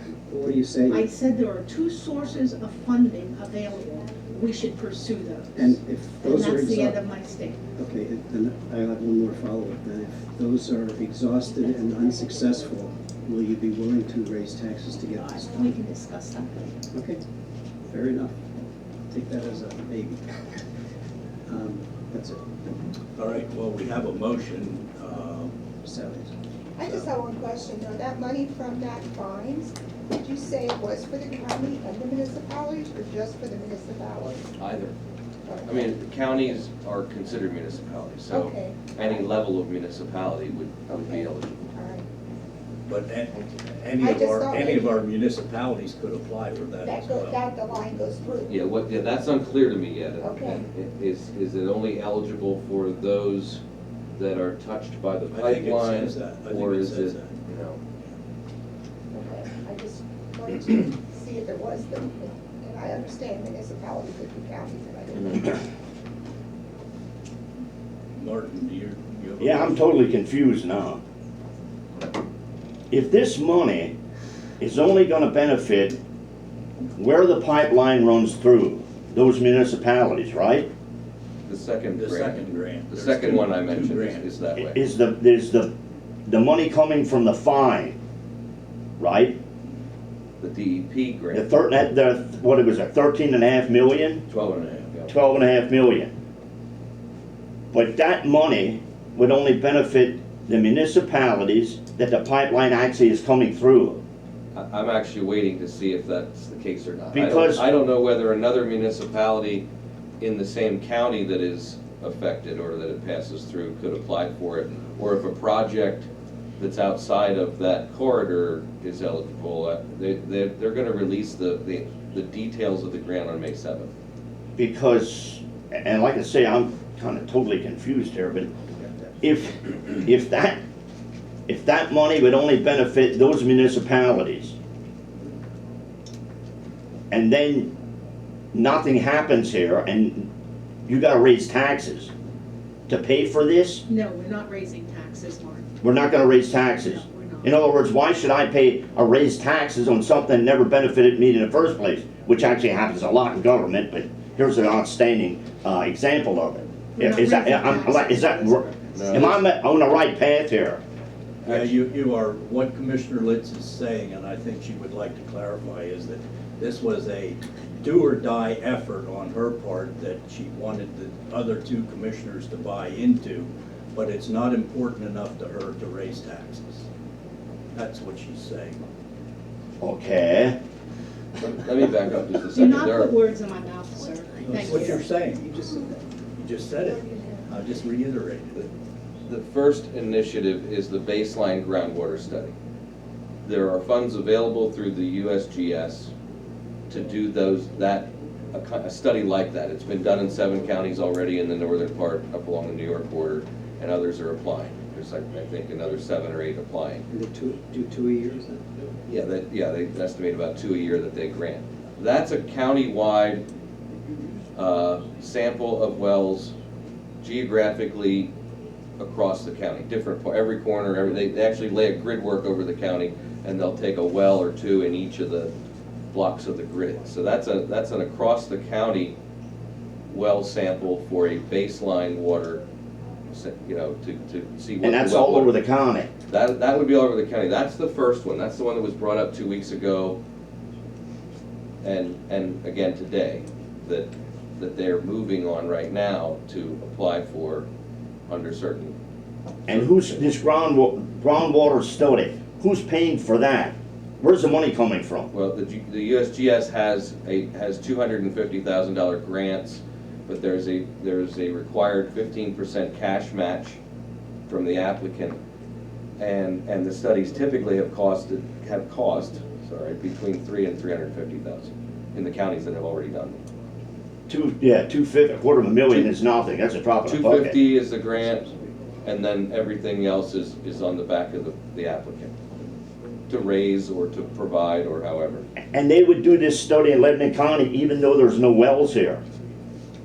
What do you say? I said there are two sources of funding available, we should pursue those. And if And those are that's the end of exhausted, my statement. okay, then I have one more follow-up. Then if those are exhausted and unsuccessful, will you be willing to raise taxes to get this? We can discuss that later. Okay, fair enough. Take that as a maybe. Um, That's it, All right, well, we have a motion, um, salaries. I just have one question, though, that money from that fines, did you say it was for the county and the municipalities, or just for the municipalities? Either. I mean, counties are considered municipalities, so Okay, any level of municipality would, would be Okay. eligible. all right, but a- any I of just our, thought any maybe- of our municipalities could apply for that as that goes, well. that, the line goes through. Yeah, what, yeah, that's unclear to me yet. Okay. I- Is, is it only eligible for those that are touched by the I think it pipeline? says that, I think Or it is says it, that. you know, Okay, I just wanted to see if there was the, and I understand municipality could be counties, and I Mm-hmm. didn't. know. Martin, do you, you have? a- Yeah, I'm totally confused now. If this money is only gonna benefit where the pipeline runs through, those municipalities, right? the second The second grant. grant. The There's second two- one I two mentioned is- grants. is that way. Is the, is the, the money coming from the fine, right? The DEP The grant, thir, that, the, what it was, a thirteen and a half million, twelve and a half, yeah. twelve and a half million? But that money would only benefit the municipalities that the pipeline actually is coming through. I- I'm actually waiting to see if that's the case or not. I don't- Because- I don't know whether another municipality in the same county that is affected or that it passes through could apply for it, or if a project that's outside of that corridor is eligible. Uh, They, they're, they're gonna release the, the, the details of the grant on May seventh. because, and like I say, I'm kind of totally confused here, but if, if that, if that money would only benefit those municipalities, and then nothing happens here, and you gotta raise taxes to pay for this, No, we're not raising taxes, Mark. we're not gonna raise No, taxes. we're In not. other words, why should I pay or raise taxes on something that never benefited me in the first place? Which actually happens a lot in government, but here's an outstanding uh, example of it. We're not Is that, raising I'm- I'm like, is that, taxes. r- am I ma- on the right path here? Yeah, you, you are, what Commissioner Litz is saying, and I think she would like to clarify, is that this was a do or die effort on her part that she wanted the other two commissioners to buy into, but it's not important enough to her to raise taxes. That's what she's saying. Okay, Let let me back up just a Do second. not There are- put words in my mouth, sir. Thank That's what you're you. saying. You just said that. You just said it. I just reiterated it. The first initiative is the baseline groundwater study. There are funds available through the USGS to do those, that, a, co- a study like that. It's been done in seven counties already in the northern part up along the New York border, and others are applying. There's like, I think, another seven or eight applying. And the two, do two a year, is that? Yeah, that, yeah, they estimate about two a year that they grant. That's a countywide, uh, sample of wells geographically across the county, different, po- every corner, every, they, they actually lay a grid work over the county, and they'll take a well or two in each of the blocks of the grid. So that's a, that's an across-the-county well sample for a baseline water, sa- you know, to, to see what. and the that's well all water- over the county. that, that would be all over the county. That's the first one. That's the one that was brought up two weeks ago. And, and again today, that, that they're moving on right now to apply for under certain. And who's, this ground, wa- groundwater study, who's paying for that? Where's the money coming from? Well, the, G- the USGS has a, has two hundred and fifty thousand dollar grants, but there's a, there's a required fifteen percent cash match from the applicant. And, and the studies typically have costed, have cost, sorry, between three and three hundred and fifty thousand in the counties that have already done them. Two, yeah, two fifty, a quarter of a million is nothing, that's a drop in Two the bucket. fifty is the grant, and then everything else is, is on the back of the, the applicant to raise or to provide or however. And they would do this study in Lebanon County even though there's no wells here.